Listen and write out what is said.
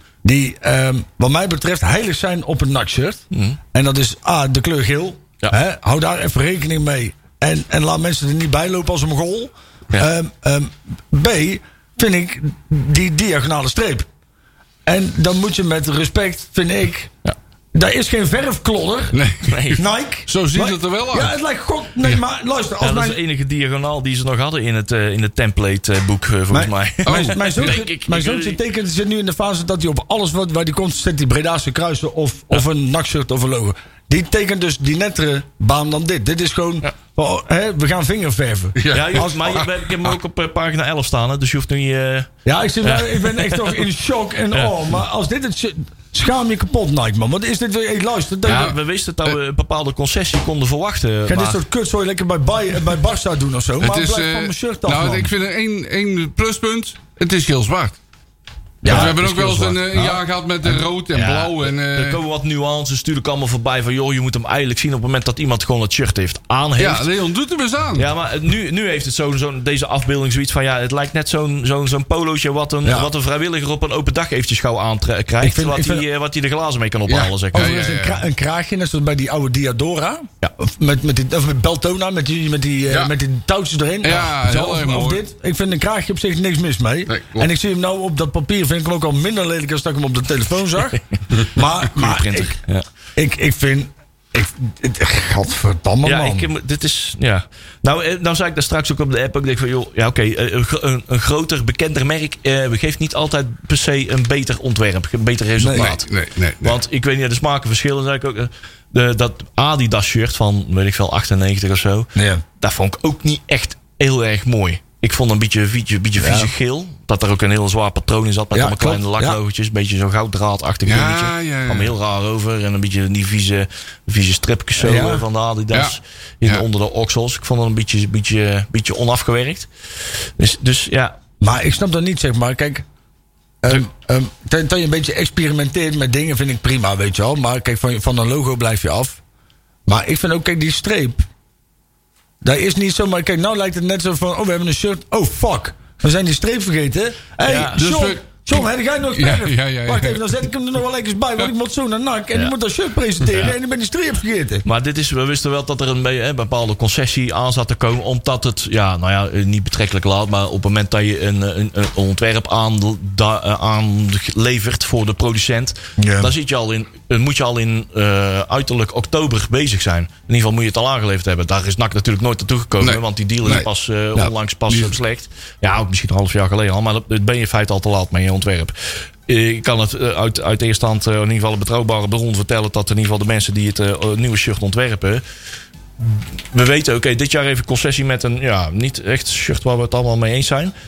Die, ehm, wat mij betreft, heilig zijn op een natshirt. En dat is A, de kleur geel. Ja. Hè? Hou daar even rekening mee. En, en laat mensen er niet bij lopen als een goal. Ja. B, vind ik die diagonale streep. En dan moet je met respect, vind ik. Ja. Daar is geen verfklodder. Nee. Nee. Nike. Zo ziet Maar- het er wel uit. Ja, het lijkt god. Nee, maar luister. Als Ja, dat is mijn, de enige diagonaal die ze nog hadden in het, eh, in het template-boek, volgens mij. Oh, Mijn, mijn Denk zoontje, ik. mijn Ik weet zoontje niet. tekent zit nu in de fase dat hij op alles wat waar die komt, zet die Bredaanse kruisen of, of een nakshirt of een logo. Die tekent dus die nettere baan dan dit. Dit is gewoon, oh, hè, we gaan vingerverven. Ja, joh, maar je- ik heb hem ook op eh, pagina 11 staan, hè, dus je hoeft nu niet... eh, Ja, ik, zit, wel- ik ben echt toch in shock en Ja. oh, maar als dit het shit- schaam je kapot, Nike man. Wat is dit weer? Ik luister, dat ja, we wisten dat we een bepaalde concessie konden verwachten. Ga dit maar- soort kutzooi lekker bij, Bay- bij Barca doen of zo. Maar Het blijf is, van nou, eh, mijn shirt af, nou, man. ik vind er één, één pluspunt. Het is heel zwart. Ja, we het hebben is ook wel eens heel een zwart. eh, jaar gehad met eh, rood en Ja, blauw. En, eh, er komen wat nuances natuurlijk allemaal voorbij van... joh, je moet hem eigenlijk zien op het moment dat iemand gewoon het shirt heeft aan heeft. ja, Leon doet hem eens aan. Ja, maar nu, nu heeft het zo'n zo'n- deze afbeelding zoiets van... ja, het lijkt net zo'n zo'n zo'n polootje wat een, Ja. wat een vrijwilliger op een open dag eventjes gauw aankrijgt... Ik vind- ik wat vind- Oh, hij wat die de glazen mee kan ophalen, Ja. zeg maar. Ja, ja, Overigens ja. een, kra- een kraagje, net zoals bij die oude Diadora. Ja. Of met, met, die, of met Beltona, met die, met die, eh, Ja. met die touwtjes erin. Ja, heel of, erg of mooi. dit. Ik vind een kraagje op zich niks mis mee. Nee, klopt. en ik zie hem nou op dat papier, vind ik hem ook al minder lelijk als dat ik hem op de telefoon zag. maar maar printer. ik, Ja. ik, ik vind... Ik, het, gadverdamme Ja, Oh, man. ik, heb- dit is. Ja. Nou, eh, nou zei ik daar straks ook op de app. Ik denk van, joh, ja, oké. eh, een, gro- een, een groter, bekender merk eh, geeft niet altijd per se een beter ontwerp, een beter Nee, resultaat. nee, nee. nee. Want ik weet niet, de smaken verschillen. Zei ik ook, eh, de, dat Adidas shirt van, weet ik veel, 98 of zo. Ja. Dat vond ik ook niet echt heel erg mooi. Ik vond een beetje, beetje, beetje Ja. vieze geel. Dat er ook een heel zwaar patroon in zat. Met Ja, allemaal kleine klopt, ja. laklogotjes. Een beetje zo'n gouddraadachtig Ja, dingetje. ja, ja. Kwam heel raar over. En een beetje die vieze, vieze stripjes zo Ja. eh, van de Adidas. In, Ja. Onder de oksels. Ik vond het een beetje, beetje, beetje onafgewerkt. Dus, dus ja, Maar ik snap dat niet, zeg maar. Kijk, ehm, ehm, dat dat je een beetje experimenteert met dingen vind ik prima, weet je wel. Maar kijk, van, van een logo blijf je af. Maar ik vind ook, kijk, die streep. Daar is niet zomaar... Kijk, nou lijkt het net zo van... Oh, we hebben een shirt. Oh, fuck. We zijn die streep vergeten. Hé, hey, Ja, dus John. we- John, heb jij nog Ja, verf? ja, ja, ja. Wacht even, dan zet ik hem er nog wel eens bij. Want ik moet zo naar NAC. En Ja. ik moet dat shirt presenteren. En ik ben die streep vergeten. Maar dit is, we wisten wel dat er een be- hè, bepaalde concessie aan zat te komen. Omdat het, ja, nou ja, eh, niet betrekkelijk laat. Maar op het moment dat je een, eh, een, een ontwerp aan- da- eh, aanlevert voor de producent. Ja. Dan zit je al in, dan moet je al in eh, uiterlijk oktober bezig zijn. In ieder geval moet je het al aangeleverd hebben. Daar is NAC natuurlijk nooit naartoe gekomen. Nee. Want die deal is Nee. pas eh, Ja. onlangs pas Die- eh, slecht. Ja, ook misschien een half jaar geleden al. Maar dat, dat ben je in feite al te laat met je ontwerp. Ik kan het eh, uit, uit eerste hand, eh, in ieder geval een betrouwbare bron vertellen... dat in ieder geval de mensen die het eh, nieuwe shirt ontwerpen... We weten, oké, dit jaar even concessie met een... ja, niet echt shirt waar we het allemaal mee eens zijn.